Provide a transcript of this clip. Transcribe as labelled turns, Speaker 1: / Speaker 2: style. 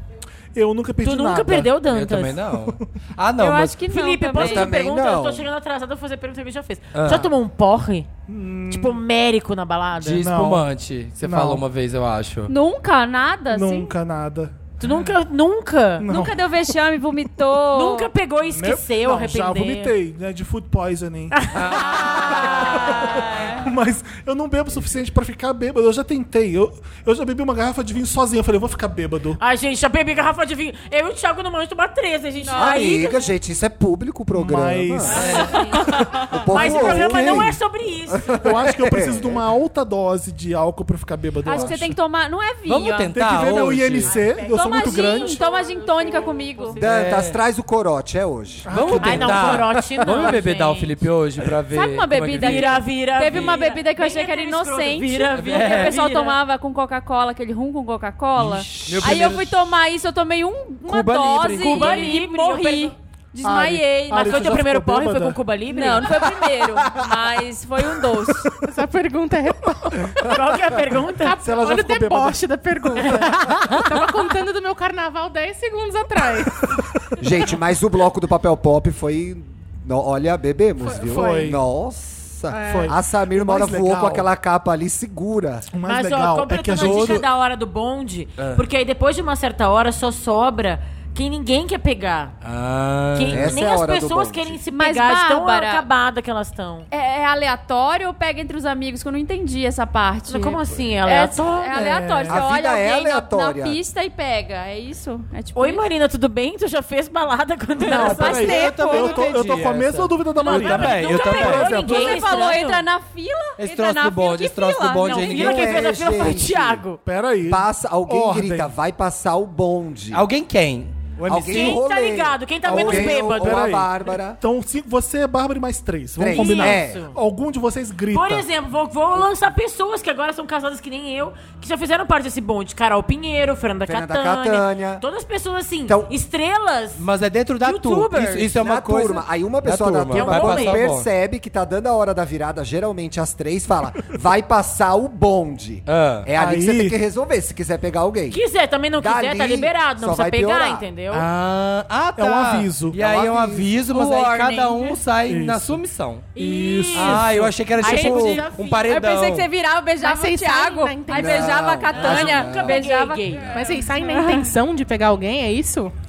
Speaker 1: Eu nunca perdi
Speaker 2: Tu nunca
Speaker 1: nada.
Speaker 2: perdeu, Dantas?
Speaker 3: Eu também não. Ah, não,
Speaker 4: Eu
Speaker 3: mas
Speaker 4: acho que não.
Speaker 2: Felipe, eu
Speaker 4: também.
Speaker 2: posso te fazer uma
Speaker 5: também
Speaker 2: pergunta?
Speaker 5: não.
Speaker 2: Eu tô chegando atrasada, eu vou fazer a pergunta que ele já fez.
Speaker 3: Ah.
Speaker 2: Já tomou um porre? Tipo, mérico na balada?
Speaker 3: de
Speaker 1: Não.
Speaker 3: espumante. Você
Speaker 1: Não.
Speaker 3: falou uma vez, eu acho.
Speaker 4: Nunca, nada, assim?
Speaker 1: Nunca nada.
Speaker 2: Tu nunca, nunca,
Speaker 1: Não.
Speaker 4: Nunca deu vexame, vomitou.
Speaker 2: nunca pegou e esqueceu,
Speaker 1: Não,
Speaker 2: arrependeu.
Speaker 1: Já vomitei, né? De food poisoning.
Speaker 2: Ah,
Speaker 1: Mas eu não bebo o suficiente pra ficar bêbado. Eu já tentei. Eu, eu já bebi uma garrafa de vinho sozinho. Eu falei, eu vou ficar bêbado.
Speaker 2: Ai, gente, já bebi garrafa de vinho. Eu e o Thiago não manjo tomar 13, né, gente. Aí, É.
Speaker 5: Amiga, gente, isso é público o programa.
Speaker 1: Mas-
Speaker 5: O povo
Speaker 2: mas o
Speaker 5: ouve.
Speaker 2: programa não é sobre isso.
Speaker 1: Eu acho que eu preciso de uma alta dose de álcool pra eu ficar bêbado. eu
Speaker 4: Acho que você tem que tomar. Não é vinho.
Speaker 3: Vamos
Speaker 4: ó.
Speaker 1: Tem que
Speaker 3: tentar
Speaker 1: ver meu
Speaker 3: hoje?
Speaker 1: IMC. eu sou
Speaker 4: Toma
Speaker 1: muito
Speaker 4: gin,
Speaker 1: grande. tá
Speaker 4: toma gin tônica comigo.
Speaker 2: É.
Speaker 3: É.
Speaker 5: Dantas, traz o corote, é hoje.
Speaker 3: Vamos tentar.
Speaker 2: Ai, não, corote não,
Speaker 3: Ah, Vamos bebedar o
Speaker 2: gente.
Speaker 3: Felipe hoje pra ver.
Speaker 4: Sabe uma
Speaker 3: como é que
Speaker 4: bebida
Speaker 3: fica?
Speaker 2: Vira, vira,
Speaker 4: Teve uma
Speaker 2: vira.
Speaker 4: bebida que eu achei
Speaker 2: Vem
Speaker 4: que era
Speaker 2: aquele escroto.
Speaker 4: inocente.
Speaker 2: Vira, É, vira,
Speaker 4: Que o pessoal
Speaker 2: vira.
Speaker 4: tomava com Coca-Cola, aquele rum com Coca-Cola.
Speaker 3: meu
Speaker 4: Aí eu
Speaker 3: primeiro-
Speaker 4: fui tomar isso, eu tomei um, uma
Speaker 3: Cuba
Speaker 4: dose
Speaker 3: Libre.
Speaker 2: Cuba
Speaker 4: e
Speaker 2: Libre, eu
Speaker 4: morri.
Speaker 2: perdo-
Speaker 4: Desmaiei.
Speaker 1: Ari,
Speaker 4: Mas
Speaker 1: Ari, Você
Speaker 2: Foi o
Speaker 1: já
Speaker 2: teu primeiro
Speaker 1: ficou
Speaker 2: porre? Foi
Speaker 1: bêbada?
Speaker 2: com Cuba Libre?
Speaker 4: Não, não foi o primeiro, mas foi um doce.
Speaker 6: Essa pergunta é
Speaker 2: Qual que é a pergunta?
Speaker 1: Se ela já
Speaker 6: Olha o
Speaker 1: ficou bêbada. É.
Speaker 6: deboche da pergunta. Eu Tava contando do meu carnaval 10 segundos atrás.
Speaker 5: Gente, mas o bloco do papel pop foi. no- Olha, bebemos, viu?
Speaker 1: foi.
Speaker 5: Nossa. Nossa,
Speaker 2: É.
Speaker 1: Foi.
Speaker 5: a Samir uma hora
Speaker 1: Mais
Speaker 5: voou
Speaker 1: legal.
Speaker 5: com aquela capa ali segura.
Speaker 1: O mais
Speaker 2: Mas,
Speaker 1: legal
Speaker 2: ó,
Speaker 1: é que a
Speaker 2: completando a,
Speaker 1: gente...
Speaker 2: dica da hora do bonde, porque aí depois de uma certa hora só sobra quem ninguém quer pegar.
Speaker 3: Ah.
Speaker 2: Quem-
Speaker 5: Essa
Speaker 2: nem
Speaker 5: é a
Speaker 2: as
Speaker 5: hora do
Speaker 2: pessoas
Speaker 5: bonde.
Speaker 2: querem se
Speaker 4: Mas,
Speaker 2: pegar, de tão
Speaker 4: Bárbara-
Speaker 2: acabada que elas estão.
Speaker 4: É, é aleatório ou pega entre os amigos? Que eu não entendi essa parte.
Speaker 2: Como assim? Ela
Speaker 4: É,
Speaker 2: é,
Speaker 4: é aleatório. Você
Speaker 5: A
Speaker 4: olha
Speaker 5: vida
Speaker 4: alguém
Speaker 5: é
Speaker 4: na-
Speaker 5: aleatória.
Speaker 4: Na, pista e pega. É isso? É tipo
Speaker 2: Oi,
Speaker 4: isso?
Speaker 2: Marina, tudo bem? Tu já fez balada quando
Speaker 1: Não,
Speaker 2: era
Speaker 1: peraí,
Speaker 2: mais
Speaker 3: eu também
Speaker 1: eu
Speaker 3: não
Speaker 1: tô, eu tô
Speaker 3: entendi
Speaker 1: com a
Speaker 3: essa.
Speaker 1: mesma dúvida da Marina.
Speaker 3: também, eu
Speaker 2: nunca
Speaker 3: também.
Speaker 2: pegou
Speaker 1: Por exemplo,
Speaker 2: ninguém,
Speaker 4: Você
Speaker 2: é
Speaker 4: falou,
Speaker 2: estranho.
Speaker 4: entra na fila,
Speaker 3: Esse
Speaker 4: entra
Speaker 3: troço
Speaker 4: na
Speaker 3: do bonde,
Speaker 4: fila,
Speaker 3: esse
Speaker 4: que
Speaker 3: troço do
Speaker 4: fila?
Speaker 3: bonde
Speaker 4: Não,
Speaker 3: aí,
Speaker 2: Quem
Speaker 3: ninguém
Speaker 2: viu
Speaker 5: Não
Speaker 2: quem fez a
Speaker 5: é,
Speaker 2: fila foi o
Speaker 5: gente.
Speaker 2: Thiago.
Speaker 1: Peraí.
Speaker 5: Passa, alguém
Speaker 1: Ordem.
Speaker 5: grita, vai passar o bonde.
Speaker 3: Alguém quem?
Speaker 1: O MC.
Speaker 5: Alguém
Speaker 2: Quem tá
Speaker 5: rolê.
Speaker 2: ligado? Quem tá menos
Speaker 5: Alguém,
Speaker 2: bêbado?
Speaker 5: Ou a
Speaker 1: Peraí.
Speaker 5: Bárbara.
Speaker 1: Então, se você é Bárbara e mais três. Vamos
Speaker 5: Três.
Speaker 1: combinar.
Speaker 5: É.
Speaker 1: Algum de vocês grita.
Speaker 2: Por exemplo, vou, vou lançar pessoas que agora são casadas que nem eu, que já fizeram parte desse bonde. Carol Pinheiro, Fernanda,
Speaker 5: Fernanda
Speaker 2: Catania.
Speaker 5: Catania.
Speaker 2: Todas as pessoas assim,
Speaker 5: Então-
Speaker 2: estrelas.
Speaker 3: Mas é dentro da turma.
Speaker 2: Youtubers.
Speaker 3: Isso, isso é uma
Speaker 5: na
Speaker 3: coisa.
Speaker 5: turma. Aí uma pessoa da turma,
Speaker 2: vai
Speaker 5: quando
Speaker 2: passar o
Speaker 3: bonde.
Speaker 5: percebe que tá dando a hora da virada, geralmente às três, fala, vai passar o bonde.
Speaker 3: Ah.
Speaker 5: É ali que
Speaker 1: Aí-
Speaker 5: você tem que resolver, se quiser pegar alguém.
Speaker 2: Quiser, também não quiser, tá
Speaker 5: Dali,
Speaker 2: liberado. Não
Speaker 5: só
Speaker 2: precisa
Speaker 5: vai
Speaker 2: pegar,
Speaker 5: piorar.
Speaker 2: entendeu?
Speaker 3: Ah, ah, tá.
Speaker 1: É um aviso.
Speaker 3: E
Speaker 1: É um
Speaker 3: aí é um
Speaker 5: aviso.
Speaker 3: aviso, mas
Speaker 4: O
Speaker 3: aí
Speaker 4: warning.
Speaker 3: cada um sai na
Speaker 1: Isso.
Speaker 3: sua missão.
Speaker 1: Isso.
Speaker 3: Ah, eu achei que era
Speaker 2: Aí
Speaker 3: tipo
Speaker 2: tem desafio.
Speaker 3: um
Speaker 4: Eu
Speaker 3: paredão. Ah,
Speaker 4: pensei que você virava, beijava
Speaker 6: Mas
Speaker 4: o
Speaker 6: vocês
Speaker 4: Thiago,
Speaker 6: saem, né?
Speaker 4: aí beijava a
Speaker 5: Não,
Speaker 1: Ah.
Speaker 4: Catânia,
Speaker 2: nunca peguei
Speaker 4: beijava...
Speaker 2: gay.
Speaker 6: Mas vocês saem na intenção de pegar alguém, é isso?